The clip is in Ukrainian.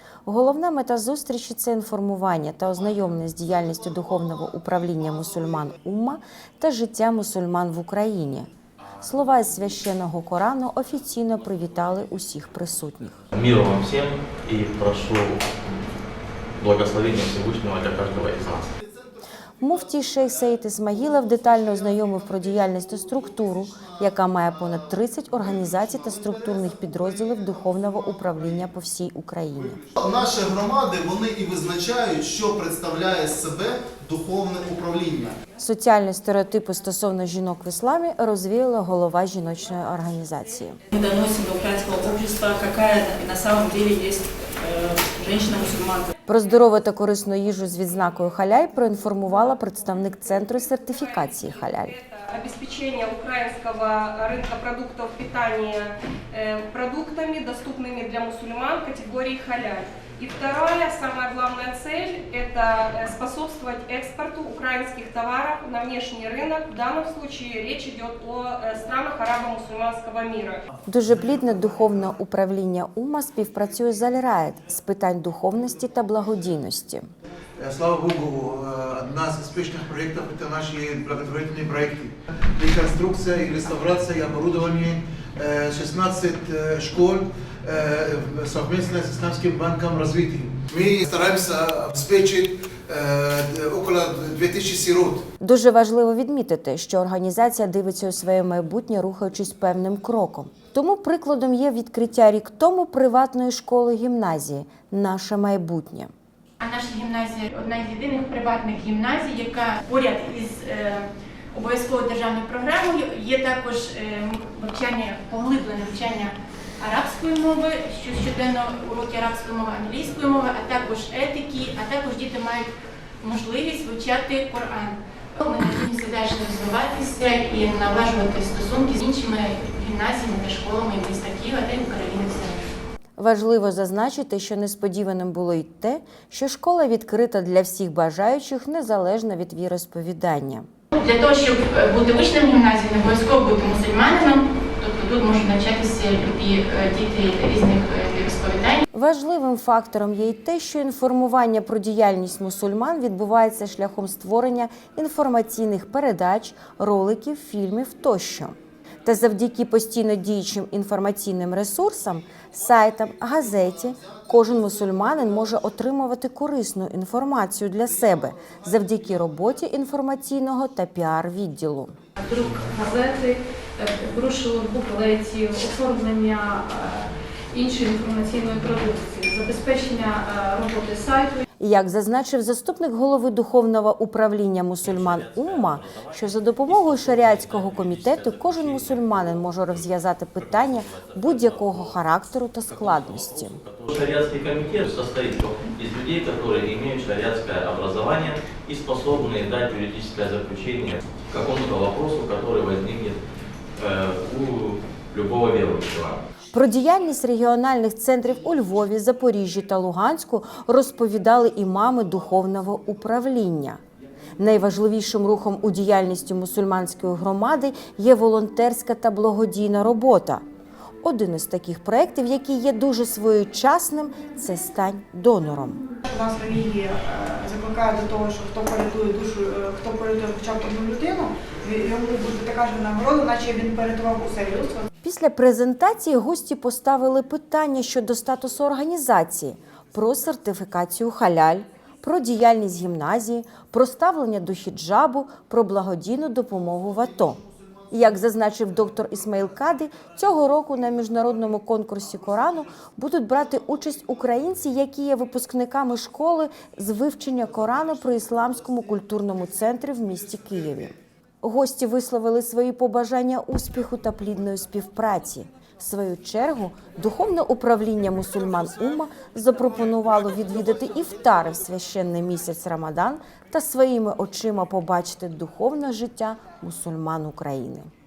Головна мета зустрічі це інформування та ознайомлення з діяльністю духовного управління мусульман Умма та життя мусульман в Україні. Слова із священного Корану офіційно привітали усіх присутніх. Мира вам всем и прошу благословения Всевышнего для каждого из нас. Муфтій шейх Саїд Ісмаїлов детально ознайомив про діяльність та структуру, яка має понад 30 організацій та структурних підрозділів духовного управління по всій Україні. Наші громади вони і визначають, що представляє себе духовне управління. Соціальні стереотипи стосовно жінок в ісламі розвіяла голова жіночної організації. Мы доносим до украинского общества, какая на самом деле есть жінка-мусульманка. Про здорову та корисну їжу з відзнакою халяй проінформувала представник центру сертифікації халяй. обеспечение українського ринку продуктів питання э, продуктами, доступними для мусульман категорії халяль. И вторая, самая главная цель – это э, способствовать экспорту украинских товаров на внешний рынок. В данном случае речь идет о э, странах арабо-мусульманского мира. Дуже плідне духовне управління ума співпрацює з Альраєд з питань духовності та благодійності. Е, слава Богу, е, одна з успішних проєктів – это наши благотворительные проекты. Реконструкция і реставрація, и оборудование 16 е, школ совместно з ісламським банком развития. Ми стараємося обеспечить около 2000 сирот. Дуже важливо відмітити, що організація дивиться у своє майбутнє, рухаючись певним кроком. Тому прикладом є відкриття рік тому приватної школи гімназії Наше майбутнє. А наша гімназія одна з єдиних приватних гімназій, яка поряд із е, обов'язковою державною програмою є також е, навчання, поглиблене навчання арабської мови, що щоденно уроки арабської мови, англійської мови, а також етики, а також діти мають можливість вивчати Коран. Ми надіємося далі розвиватися і налажувати стосунки з іншими гімназіями та школами міста Києва та України. Важливо зазначити, що несподіваним було й те, що школа відкрита для всіх бажаючих незалежно від віросповідання. Для того, щоб е, бути учнем гімназії, не обов'язково бути мусульманином, тобто тут можуть навчатися любі е, діти різних е, віросповідань. Важливим фактором є й те, що інформування про діяльність мусульман відбувається шляхом створення інформаційних передач, роликів, фільмів тощо. Та завдяки постійно діючим інформаційним ресурсам, сайтам, газеті, кожен мусульманин може отримувати корисну інформацію для себе завдяки роботі інформаційного та піар-відділу. друк газети, е, брушелок, буклетів, оформлення е, іншої інформаційної продукції, забезпечення е, роботи сайту. Як зазначив заступник голови духовного управління мусульман Ума, що за допомогою шаріатського комітету кожен мусульманин може розв'язати питання будь-якого характеру та складності. шаріатський комітет состоит із людей, які мають шариатское образование і способны дати юридичне заключення к какому-то вопросу, який возникнет е, у любого верующего. Про діяльність регіональних центрів у Львові, Запоріжжі та Луганську розповідали імами духовного управління. Найважливішим рухом у діяльності мусульманської громади є волонтерська та благодійна робота. Один із таких проєктів, який є дуже своєчасним, це стань донором. Нас релігія закликає до того, що хто порятує душу, е, хто порятує хоча б одну людину, йому буде така ж нагорода, наче він порятував усе людство. Після презентації гості поставили питання щодо статусу організації, про сертифікацію халяль, про діяльність гімназії, про ставлення до хіджабу, про благодійну допомогу в АТО. Як зазначив доктор Ісмаїл Кади, цього року на міжнародному конкурсі Корану будуть брати участь українці, які є випускниками школи з вивчення Корану при ісламському культурному центрі в місті Києві. Гості висловили свої побажання успіху та плідної співпраці. В свою чергу духовне управління мусульман Ума запропонувало відвідати іфтари в священний місяць Рамадан та своїми очима побачити духовне життя мусульман України.